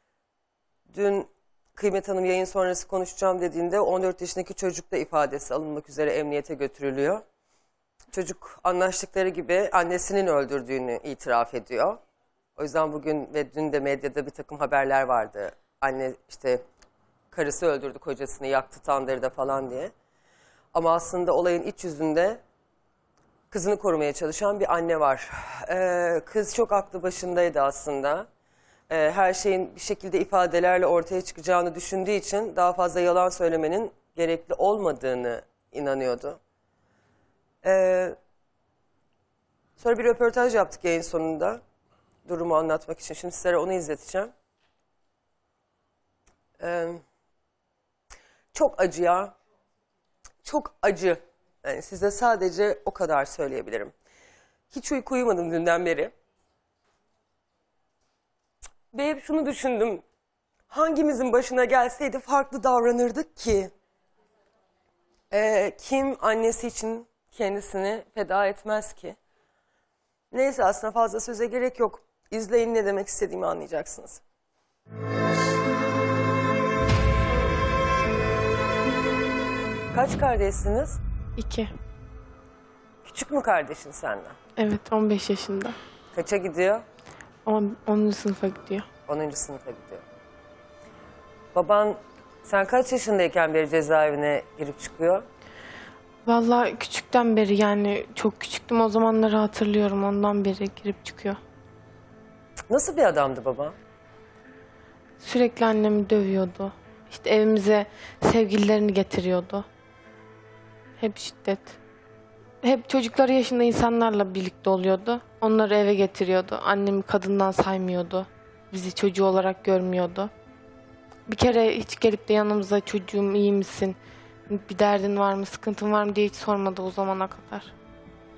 Dün Kıymet Hanım yayın sonrası konuşacağım dediğinde 14 yaşındaki çocuk da ifadesi alınmak üzere emniyete götürülüyor. Çocuk anlaştıkları gibi annesinin öldürdüğünü itiraf ediyor. O yüzden bugün ve dün de medyada bir takım haberler vardı. Anne işte karısı öldürdü kocasını yaktı tandırda falan diye. Ama aslında olayın iç yüzünde kızını korumaya çalışan bir anne var. Ee, kız çok aklı başındaydı aslında. Ee, her şeyin bir şekilde ifadelerle ortaya çıkacağını düşündüğü için daha fazla yalan söylemenin gerekli olmadığını inanıyordu. Ee, sonra bir röportaj yaptık yayın sonunda. Durumu anlatmak için. Şimdi sizlere onu izleteceğim. Ee, çok acı ya. Çok acı. Yani size sadece o kadar söyleyebilirim. Hiç uyku uyumadım dünden beri. Ve hep şunu düşündüm. Hangimizin başına gelseydi farklı davranırdık ki? Ee, kim annesi için kendisini feda etmez ki? Neyse aslında fazla söze gerek yok. İzleyin ne demek istediğimi anlayacaksınız. Kaç kardeşsiniz? İki. Küçük mü kardeşin senden? Evet 15 yaşında. Kaça gidiyor? 10. 10. sınıfa gidiyor. 10. sınıfa gidiyor. Baban sen kaç yaşındayken beri cezaevine girip çıkıyor? Vallahi küçükten beri yani çok küçüktüm o zamanları hatırlıyorum ondan beri girip çıkıyor. Nasıl bir adamdı baba? Sürekli annemi dövüyordu. İşte evimize sevgililerini getiriyordu. Hep şiddet. Hep çocukları yaşında insanlarla birlikte oluyordu. Onları eve getiriyordu. Annemi kadından saymıyordu. Bizi çocuğu olarak görmüyordu. Bir kere hiç gelip de yanımıza çocuğum iyi misin? Bir derdin var mı, sıkıntın var mı diye hiç sormadı o zamana kadar.